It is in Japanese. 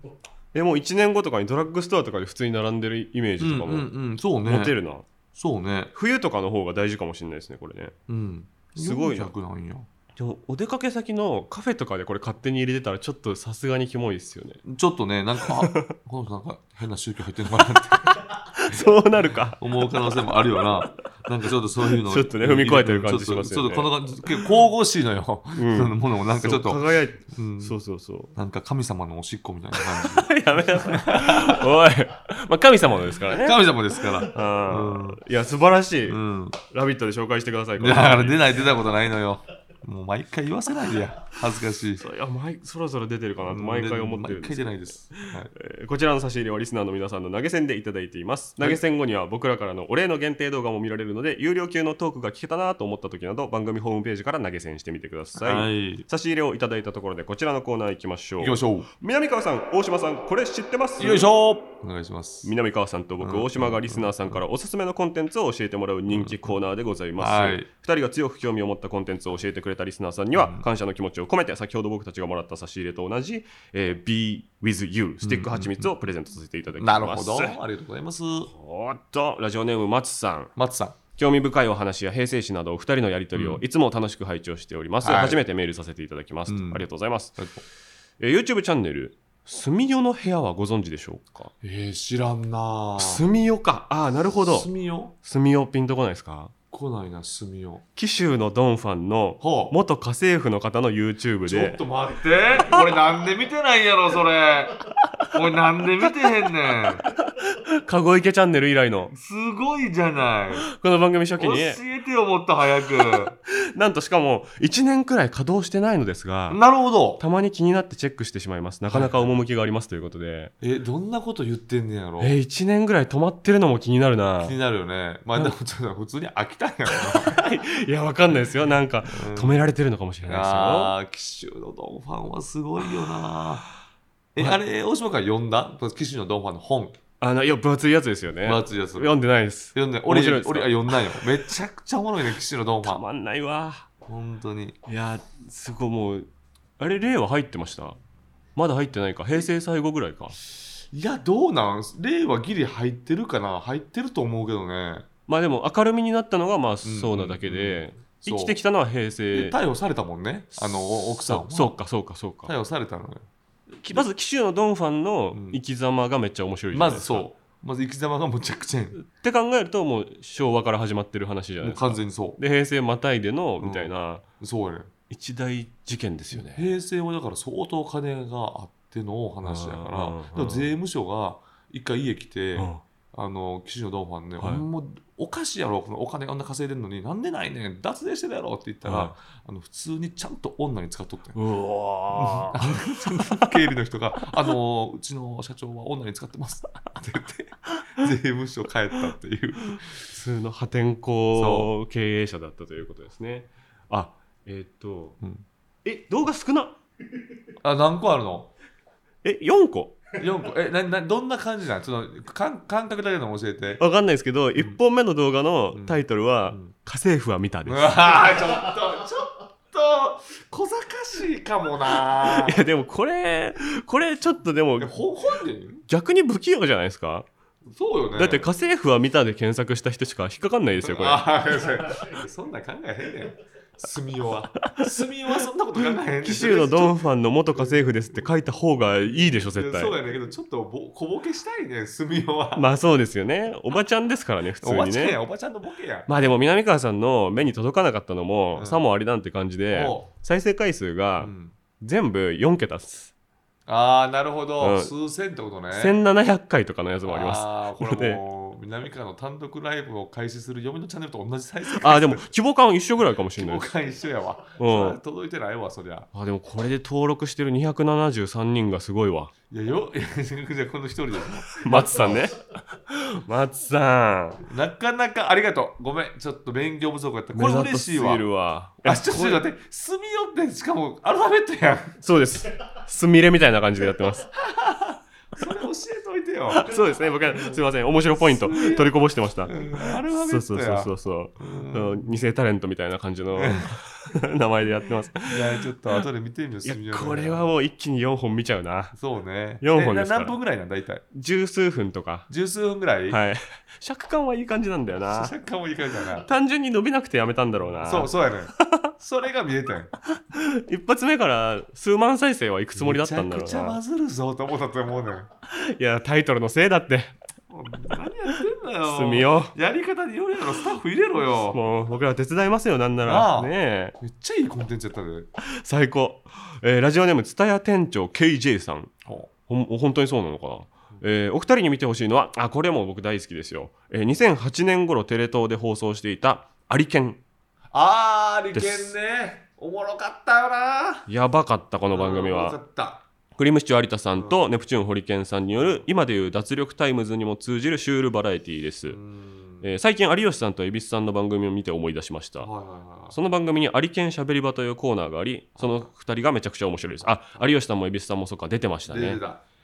えもう1年後とかにドラッグストアとかで普通に並んでるイメーうジんとかうんもうんそうね持てるな、そうね冬とかの方が大事かもしれないですねこれねうんすごいな400なんやでもお出かけ先のカフェとかでこれ勝手に入れてたらちょっとさすがにキモいですよねちょっとねなんかあ この人なんか変な宗教入ってんのかなって そうなるか思う可能性もあるよな。 なんかちょっとそういうの。ちょっとね踏み越えてる感じしますよねちょっとちょっとこの感じ、結構神々しいのよ。んそのもの もなんかちょっそとう、輝いて、うんそうそうそうなんか神様のおしっこみたいな感じ。 やめなさいおい、まあ、神様のですからね神様ですから。あーいや素晴らしい、うん。ラビット!」で紹介してくださいこれだから出ない出たことないのよ。もう毎回言わせないでや。恥ずかしい。いや毎そろそろ出てるかなと毎回思ってるん毎ですけ回出どないです。はいえーこちらの差し入れはリスナーの皆さんの投げ銭でいただいています。投げ銭後には僕らからのお礼の限定動画も見られるので、有料級のトークが聞けたなと思った時など、番組ホームページから投げ銭してみてください。はい。行差し入れをいただいたところで、こちらのコーナー行きましょう。きましょう。南川さん、大島さん、これ知ってますよいしょお願いします。南川さんと僕、うん大島がリスナーさんからおすすめのコンテンツを教えてもらう人気コーナーでございます。は二い2人が強く興味を持ったコンテンツを教えてくれたリスナーさんには感謝の気持ちを込めて、先ほど僕たちがもらった差し入れと同じ、えー Be with you スティックはちみつをプレゼントさせていただきまなす。るほど。ありがとうございます。おっと、ラジオネーム松さん。松さん。興味深いお話や平成史などお二人のやり取りをいつも楽しく拝聴しております、はい初めてメールさせていただきます、うんありがとうございます、ありがとえー YouTube チャンネル「住みよの部屋」はご存知でしょうかえー、知らんなぁ。住みよかああなるほど住みよ住みよピンとこないですか来ないな、住みよ。紀州のドンファンのほう元家政婦の方の YouTube ちょっでと待って。俺なんで見てないんやろ、それ。俺なんで見てへんねん。籠池チャンネル以来のすごいじゃない。この番組初期教にえてよ、もっと早く。なんとしかも1年くらい稼働してないのですがなるほど。たまに気になってチェックしてしまいますなかなか趣がありますということで、え、どんなこと言ってんねやろ。え1年ぐらい止まってるのも気になるな 気になるよね。まあでもちょっと普通に飽きたんやろいや、わかんないですよ。なんか、うん 止められてるのかもしれな。ないですよ。ああー、騎手のドンファンはすごいよな。え、あれ、大島から読んだ騎手のドンファンの本。あの、いや、分厚いやつですよね。分厚いやつ読んでないです。読んで、面俺、白い俺ですかは読んだんよ。めちゃくちゃおもろいね、騎手のドンフたァン。まんないわ。本当に。いや、すごいもう、あれ、令和入ってましたまだ入ってないか。平成最後ぐらいか。いや、どうなん令和ギリ入ってるかな入ってると思うけどね。まあでも、明るみになったのが、まあ、そうなだけうんうんで、そう生きてきたのは平で成。逮捕されたもんね。あの、お奥さんはそうそうか、そうか、そうか。逮捕されたのよ。まず、紀州のドンファンのうん生き様がめっちゃ面白いじゃまないでずすか。そう。まず生き様がむちゃくちゃやんて考えるともう昭和から始まってる話じゃないもうですか完全にそで平成またいでのうんみたいな、うそうやね一大事件ですよね平成はだから相当金があっての話やからうんうんうんだから税務署が一回家来て、うんあの岸野ドンファンね、はいもうおかしいやろこのお金あんな稼いでるのになんでないねん脱税してるやろって言ったら、はいあの普通にちゃんと女に使っとってんう わー経理の人が 「あのうちの社長は女に使ってます」って言って税務署帰ったっていう普通の破天荒経営者だったということですねあえっ、と、うんえ動画少なあ何個あるのえ4個4個えななどんな感じなんその感感覚だけでも教えてわかんないですけど、1本目の動画のタイトルは、うん家政婦は見たでうす、わーちょっとちょっと小賢しいかもないやでもこれこれちょっとでもえほ本人逆に不器用じゃないですか、そうよねだって家政婦は見たで検索した人しか引っかかんないですよこれあーそれそんなん考えへんねん住みは住みはそんなこと考えへんねん紀州のドンンファンの元家政婦ですって書いた方がいいでしょ絶対そうやねんけどちょっとぼ小ボケしたいねん住みは、まあそうですよねおばちゃんですからね普通おばにちゃんねやおばちゃんのボケやまあでも南川さんの目に届かなかったのも、うんさもありなんて感じでおう再生回数うがん全部4桁っす、ああなるほうど、ん数千ってことね1700回とかのやつもありますあーこれもう南川の単独ライブを開始する嫁のチャンネルと同じ再生ああでも規模感一緒ぐらいかもしれな規い模 です感一緒やわ、うんそりゃ届いてないわそりゃあでもこれで登録してる273人がすごいわいやよい やじゃあこの一人で松さ んね松さんなかなかありがとうごめんちょっと勉強不足やったこれ嬉し目立たすぎいわるわあちょっと待って住み寄ってしかもアルファベットやんそうですすみれみたいな感じでやってますそれ教えといてよそうですね僕はすいません面白ポイント取りこぼしてましたうんアルファベそうットそうやそうそうそううん偽タレントみたいな感じの 名前でやってますいやちょっと後で見てみようい住み寄やりこれはもう一気に4本見ちゃうなそうね四本ですからえな何分ぐらいなんだいたい十数分とか十数分ぐらい、い、はい尺感はいい感じなんだよな若干もいい感じだな単純に伸びなくてやめたんだろうなそうそうやねんそれが見えたん一発目から数万再生はいくつもりだったんだろめうちゃくちゃバなズるぞと思ったと思うねんいやタイトルのせいだってもう何やってんだよすみよやり方によるやろスタッフ入れろよもう僕ら手伝いますよなんなならあねえめっちゃいいコンテンツやったで最高、えーラジオネーム蔦屋店長 KJ さんほほん本当にそうなのかな、えーお二人に見てほしいのはあこれも僕大好きですよ、えー2008年頃テレ東で放送していた「アリケンあー利で権すねおもろかったよな」やばかったこの番組おもろはかったクリームシチュー有田さんとネプチューンホリケンさんによる今でいう脱力タイムズにも通じるシュールバラエティーです、うんえー最近有吉さんと蛭子さんの番組を見て思い出しましたはいはいはいはいその番組に「アリケンしゃべり場」というコーナーがありその2人がめちゃくちゃ面白いですあ有吉さんも蛭子さんもそうか出てました出ねてた